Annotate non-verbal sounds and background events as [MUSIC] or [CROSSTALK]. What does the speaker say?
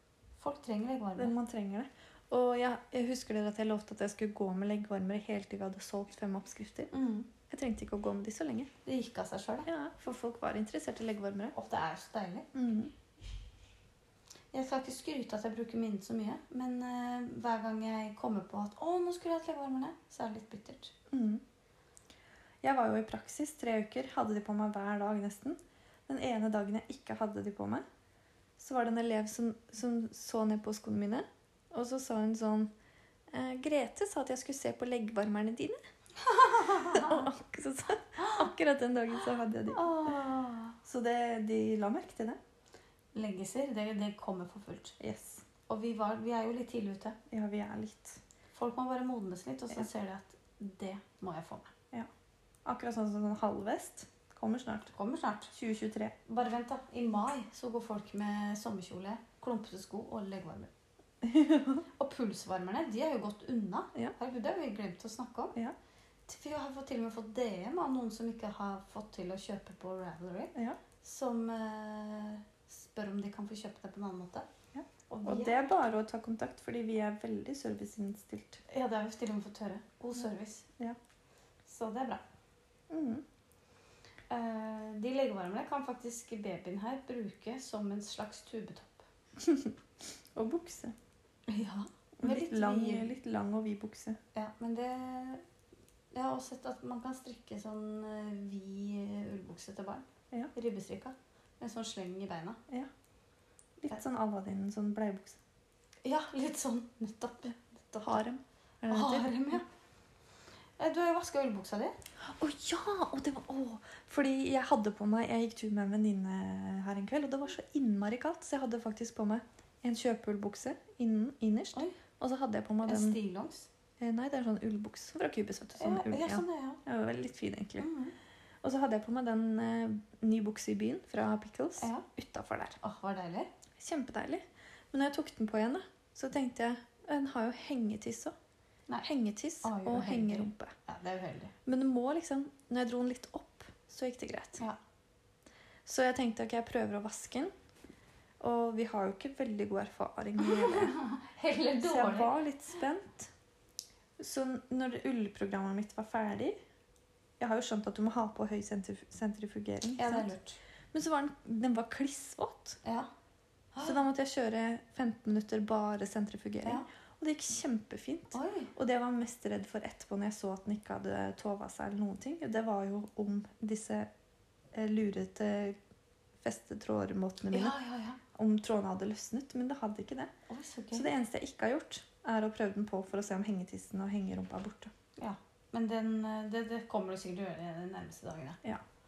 Folk trenger Når leggvarmere. man trenger det. Og jeg, jeg husker dere at jeg lovte at jeg skulle gå med leggvarmere helt til vi hadde solgt fem oppskrifter. Mm. Jeg trengte ikke å gå med de så lenge. Det gikk av seg sjøl, da. Ja, For folk var interessert i leggvarmere. Og det er så deilig. Mm. Jeg skal ikke skryte at jeg bruker minnet så mye, men eh, hver gang jeg kommer på at 'Å, nå skulle jeg hatt leggvarmerne', så er det litt bittert. Mm. Jeg var jo i praksis tre uker, hadde de på meg hver dag nesten. Den ene dagen jeg ikke hadde de på meg, så var det en elev som, som så ned på skoene mine, og så sa hun sånn eh, Grete sa at jeg skulle se på leggvarmerne dine. [LAUGHS] og ak så, så, akkurat den dagen så hadde jeg de. Åh. Så det, de la merke til det. Leggiser, det, det kommer for fullt. Yes. Og vi, var, vi er jo litt tidlig ute. Ja, vi er litt Folk må bare modnes litt, og så Ja. ser de at 'det må jeg få meg'. Akkurat sånn som en halvvest. Kommer snart. Det kommer snart. 2023. Bare vent, da. I mai så går folk med sommerkjole, klumpete sko og [LAUGHS] leggvarmer. og pulsvarmerne, de har jo gått unna. Ja. Herregud, det har vi glemt å snakke om. Ja. Vi har fått- til og med fått DM av noen som ikke har fått til å kjøpe på Ravelry. Ja. som eh, spør om de kan få kjøpt det på en annen måte. Ja. Og vi, Og det er bare å ta kontakt, fordi vi er veldig serviceinnstilt. Ja, det har vi til og med fått høre. God service. Ja. Så det er bra. Mm. Eh, de legevarmene kan faktisk babyen her bruke som en slags tubetopp. Og bukse. Ja, Litt, Med litt, litt lang, vid. litt lang og vid bukse. men det Jeg har også sett at man kan strikke sånn eh, vid ullbukse til barn. Ja. Ribbestrikka. Med sånn sleng i beina. Litt sånn Aladdin, sånn bleiebukse. Ja, litt sånn. Nettopp. nettopp. Harem. Er det det heter? Harem, ja. Eh, Du har jo vaska ullbuksa di. Å ja! Og det var, å, fordi jeg hadde på meg Jeg gikk tur med en venninne her en kveld, og det var så innmari kaldt, så jeg hadde faktisk på meg en kjøpeullbukse innen, innerst. Oi. Og så hadde jeg på meg En den stillongs. eh, Nei, det er sånn ullbukse fra Cubus. Vet du, sånn ull, ja, ja, ja. sånn er jeg. Det var litt fin, egentlig. Mm. Og så hadde jeg på meg den eh, ny bukse i byen fra Pickles Ja. utafor der. Åh, var det deilig? Kjempedeilig. Men når jeg tok den på igjen, da, så tenkte jeg Den har jo hengetiss òg. Nei. Hengetiss Å, jo, og heldig. hengerumpe. Ja, det er uheldig. Men det må liksom Når jeg dro den litt opp, så gikk det greit. Ja. Så jeg tenkte ok, jeg prøver å vaske den. Og vi har jo ikke veldig god erfaring med [LAUGHS] det. Heller Så jeg dårlig. var litt spent. Så når ullprogrammet mitt var ferdig Jeg har jo skjønt at du må ha på høy sentrif- sentrifugering. ikke Ja, det er sant? lurt. Men så var den, den var klissvåt. Ja. Så da måtte jeg kjøre 15 minutter bare sentrifugering. Ah, Ja. Og det gikk kjempefint. Oi. Og det jeg var mest redd for etterpå, når jeg så at den ikke hadde tova seg, eller noen ting, det var jo om disse eh, lurete festetrådmåtene mine. Ja, ja, ja. Om trådene hadde løsnet. Men det hadde ikke det. Oi, så Så gøy. det eneste jeg ikke har gjort, er å prøve den på for å se om hengetissen og hengerumpa er borte. Ja. Men den, eh, det, det kommer du sikkert til å gjøre de nærmeste dagene.